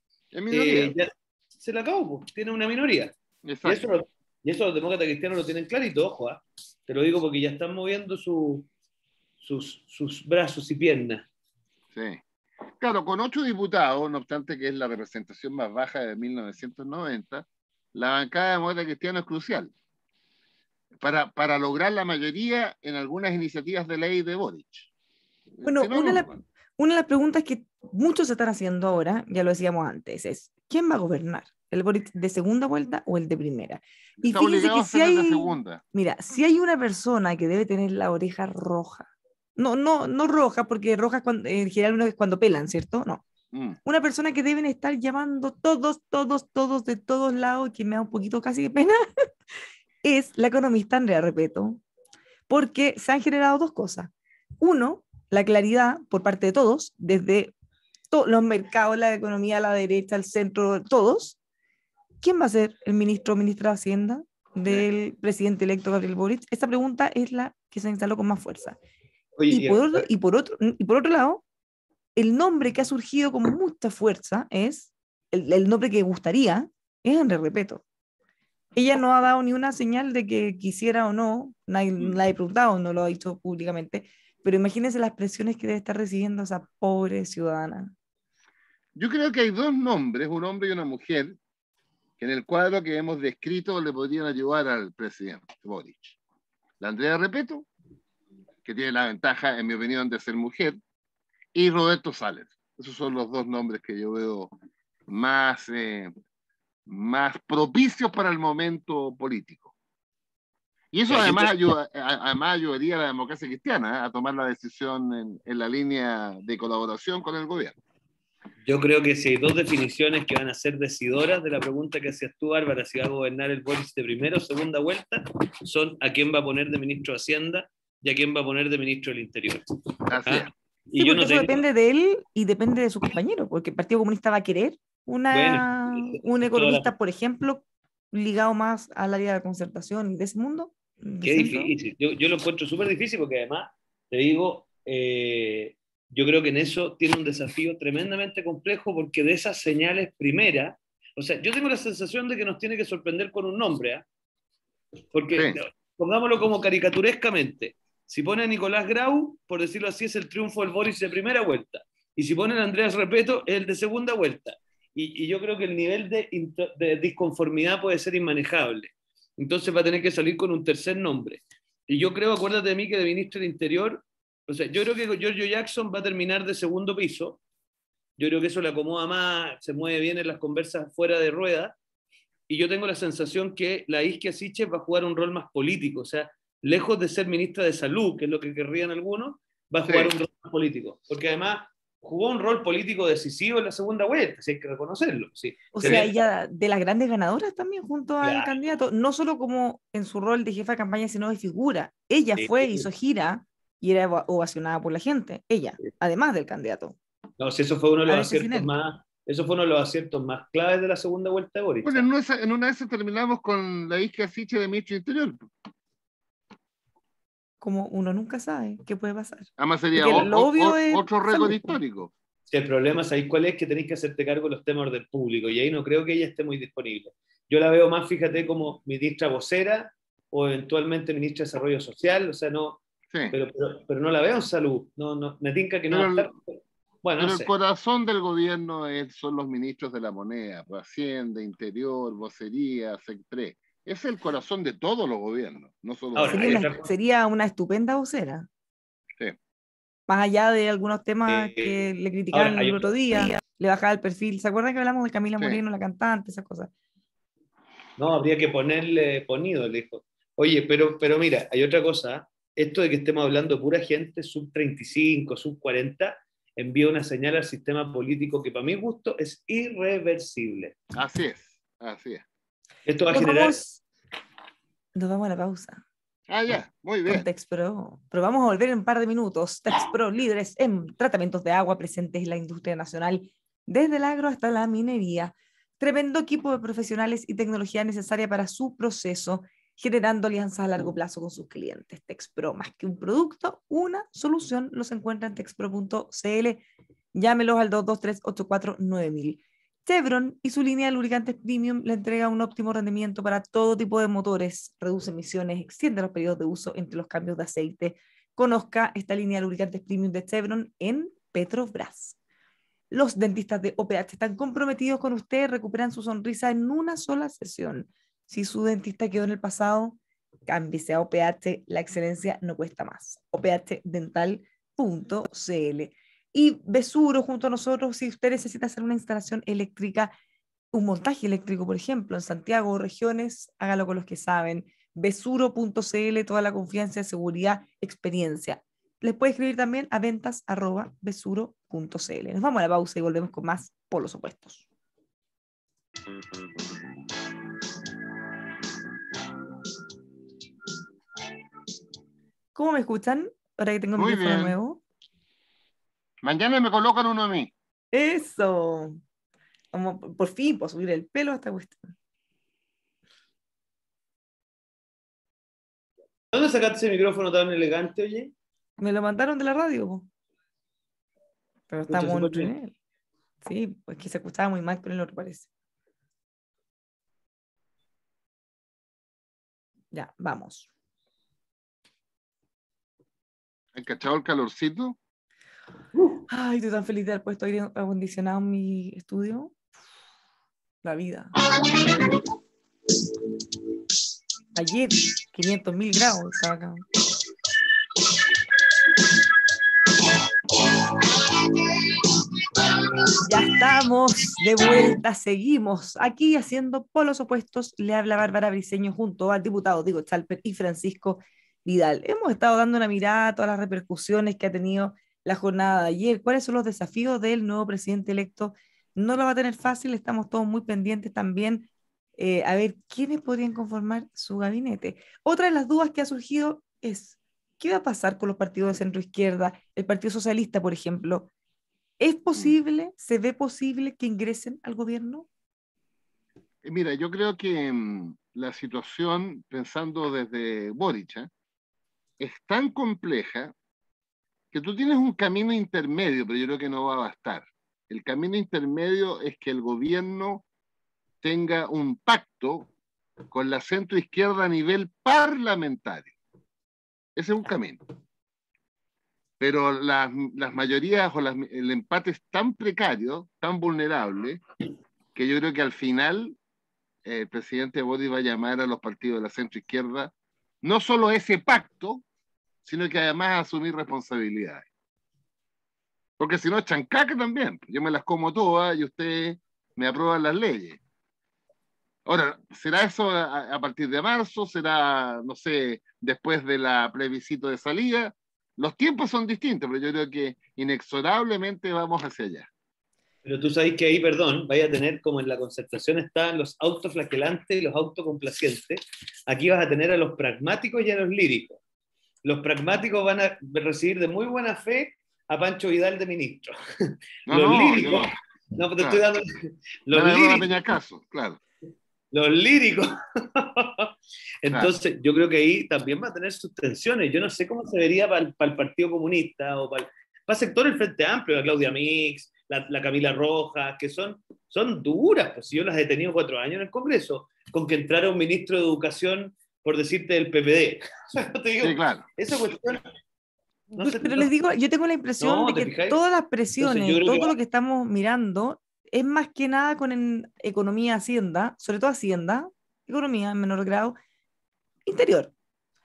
eh, se la acabó, tiene una minoría. Y eso, y eso, los demócratas cristianos lo tienen clarito, ojo, ¿ah? te lo digo porque ya están moviendo sus, sus brazos y piernas. Sí. Claro, con ocho diputados, no obstante que es la representación más baja de 1990, la bancada de Demócrata Cristiano es crucial para, para, lograr la mayoría en algunas iniciativas de ley de Boric. Bueno, una, de las preguntas que muchos se están haciendo ahora, ya lo decíamos antes, es ¿quién va a gobernar? ¿El Boric de segunda vuelta o el de primera? Y fíjense que si hay, mira, si hay una persona que debe tener la oreja roja no, no, no roja, porque rojas cuando, en general uno es cuando pelan, ¿cierto? No. Mm. Una persona que deben estar llamando todos, todos, todos de todos lados, que me da un poquito casi de pena, es la economista Andrea Repeto, porque se han generado dos cosas. Uno, la claridad por parte de todos, desde todos los mercados, la economía, la derecha, el centro, todos. ¿Quién va a ser el ministro o ministra de Hacienda del presidente electo Gabriel Boric? Esta pregunta es la que se instaló con más fuerza y, por otro, y, por otro, y por otro lado, el nombre que ha surgido con mucha fuerza es, el, el nombre que gustaría, es André Repeto. Ella no ha dado ni una señal de que quisiera o no, nadie mm. la ha preguntado, no lo ha dicho públicamente, pero imagínense las presiones que debe estar recibiendo esa pobre ciudadana. Yo creo que hay dos nombres, un hombre y una mujer, que en el cuadro que hemos descrito le podrían ayudar al presidente Boric. La Andrea Repeto que tiene la ventaja, en mi opinión, de ser mujer, y Roberto Sales. Esos son los dos nombres que yo veo más, eh, más propicios para el momento político. Y eso además, ayuda, además ayudaría a la democracia cristiana ¿eh? a tomar la decisión en, en, la línea de colaboración con el gobierno. Yo creo que si hay dos definiciones que van a ser decidoras de la pregunta que hacías tú, Álvaro, si va a gobernar el Boris de primera o segunda vuelta, son a quién va a poner de ministro de Hacienda y a quién va a poner de ministro del Interior. ¿Ah? Y yo no eso depende de él y depende de su compañero, porque el Partido Comunista va a querer una, un economista, por ejemplo, ligado más al área de concertación y de ese mundo. Qué difícil. Yo, yo, lo encuentro súper difícil porque además, te digo, eh, yo creo que en eso tiene un desafío tremendamente complejo porque de esas señales primeras, o sea, yo tengo la sensación de que nos tiene que sorprender con un nombre, ¿ah? porque pongámoslo como caricaturescamente, si pone a Nicolás Grau, por decirlo así, es el triunfo del Boris de primera vuelta. Y si ponen a Andreas Repeto, es el de segunda vuelta. Y, yo creo que el nivel de, de, disconformidad puede ser inmanejable. Entonces va a tener que salir con un tercer nombre. Y yo creo, acuérdate de mí, que de ministro del Interior, o sea, yo creo que Giorgio Jackson va a terminar de segundo piso. Yo creo que eso le acomoda más, se mueve bien en las conversas fuera de rueda. Y yo tengo la sensación que la Isquia Siches va a jugar un rol más político. O sea, lejos de ser ministra de Salud, que es lo que querrían algunos, va a jugar un rol político. Porque además jugó un rol político decisivo en la segunda vuelta, si hay que reconocerlo. Sí. O sea, ella de las grandes ganadoras también junto al candidato, no solo como en su rol de jefa de campaña, sino de figura. Ella fue, hizo gira y era ovacionada por la gente, ella, además del candidato. No, si eso fue uno de los aciertos más, eso fue uno de los aciertos más claves de la segunda vuelta de Boris. Bueno, en una, en una vez terminamos con la hija Siche de ministro Interior como uno nunca sabe qué puede pasar. Además sería otro récord histórico. el problema, ¿sabéis cuál es? Que tenéis que hacerte cargo de los temas del público y ahí no creo que ella esté muy disponible. Yo la veo más, fíjate, como ministra vocera o eventualmente ministra de Desarrollo Social, o sea, no, pero, pero, no la veo en salud, no, no, me tinca que no va a estar... Bueno, pero el corazón del gobierno es, son los ministros de la moneda, pues, Hacienda, Interior, Vocería, SECPRE es el corazón de todos los gobiernos, no solo sería, una, estupenda vocera. Sí. Más allá de algunos temas que le criticaron el otro día, le bajaba el perfil. ¿Se acuerdan que hablamos de Camila Moreno, la cantante, esas cosas? No, habría que ponerle ponido, le dijo. Oye, pero, pero mira, hay otra cosa. Esto de que estemos hablando de pura gente sub 35, sub 40, envía una señal al sistema político que para mi gusto es irreversible. Así es, así es. Esto va a generar... Nos vamos a la pausa. Ah, ya, muy bien. Texpro. Pero vamos a volver en un par de minutos. Texpro, líderes en tratamientos de agua presentes en la industria nacional, desde el agro hasta la minería. Tremendo equipo de profesionales y tecnología necesaria para su proceso, generando alianzas a largo plazo con sus clientes. Texpro, más que un producto, una solución, los encuentra en texpro.cl. Llámelos al 223-849000. Chevron y su línea de lubricantes premium le entrega un óptimo rendimiento para todo tipo de motores, reduce emisiones, extiende los periodos de uso entre los cambios de aceite. Conozca esta línea de lubricantes premium de Chevron en Petrobras. Los dentistas de OPH están comprometidos con usted, recuperan su sonrisa en una sola sesión. Si su dentista quedó en el pasado, cámbiese a OPH, la excelencia no cuesta más. OPHdental.cl y Besuro junto a nosotros si usted necesita hacer una instalación eléctrica, un montaje eléctrico, por ejemplo, en Santiago o regiones, hágalo con los que saben. Besuro.cl, toda la confianza, seguridad, experiencia. Les puede escribir también a ventas arroba besuro.cl. Nos vamos a la pausa y volvemos con más polos opuestos. ¿Cómo me escuchan? Ahora que tengo mi teléfono nuevo. Mañana me colocan uno a mí. Eso. Como por fin, puedo subir el pelo a esta cuestión. ¿Dónde sacaste ese micrófono tan elegante, oye? Me lo mandaron de la radio. Pero estamos en él. Sí, pues que se escuchaba muy mal con el otro, parece. Ya, vamos. ¿Has cachado el calorcito? Ay, estoy tan feliz de haber puesto aire acondicionado en mi estudio. La vida. Ayer, 500 mil grados. Ya estamos de vuelta, seguimos aquí haciendo polos opuestos. Le habla Bárbara Briseño junto al diputado Diego Chalper y Francisco Vidal. Hemos estado dando una mirada a todas las repercusiones que ha tenido la jornada de ayer, cuáles son los desafíos del nuevo presidente electo. No lo va a tener fácil, estamos todos muy pendientes también eh, a ver quiénes podrían conformar su gabinete. Otra de las dudas que ha surgido es, ¿qué va a pasar con los partidos de centro izquierda, el Partido Socialista, por ejemplo? ¿Es mm. posible, se ve posible que ingresen al gobierno? Eh, mira, yo creo que mm, la situación, pensando desde Boric, ¿eh? es tan compleja que tú tienes un camino intermedio, pero yo creo que no va a bastar. El camino intermedio es que el gobierno tenga un pacto con la centro izquierda a nivel parlamentario. Ese es un camino. Pero las, mayorías o el empate es tan precario, tan vulnerable, que yo creo que al final eh, el presidente Bodi va a llamar a los partidos de la centro izquierda no solo ese pacto, sino que además asumir responsabilidades. Porque si no, chancaca también. Yo me las como todas y usted me aprueba las leyes. Ahora, ¿será eso a, partir de marzo? ¿Será, no sé, después de la plebiscito de salida? Los tiempos son distintos, pero yo creo que inexorablemente vamos hacia allá. Pero tú sabes que ahí, perdón, vaya a tener como en la concertación están los autoflagelantes y los autocomplacientes. Aquí vas a tener a los pragmáticos y a los líricos los pragmáticos van a recibir de muy buena fe a Pancho Vidal de ministro. los líricos. No, te estoy dando. Los líricos. claro. Los líricos. Entonces, yo creo que ahí también va a tener sus tensiones. Yo no sé cómo se vería para el, Partido Comunista o para el, sector del Frente Amplio, la Claudia Mix, la, Camila Rojas, que son, son duras. Pues yo las he tenido cuatro años en el Congreso, con que entrara un ministro de Educación por decirte del PPD. sí, claro. Esa cuestión. pero les digo, yo tengo la impresión de que todas las presiones, todo lo que estamos mirando, es más que nada con economía, hacienda, sobre todo hacienda, economía en menor grado, interior.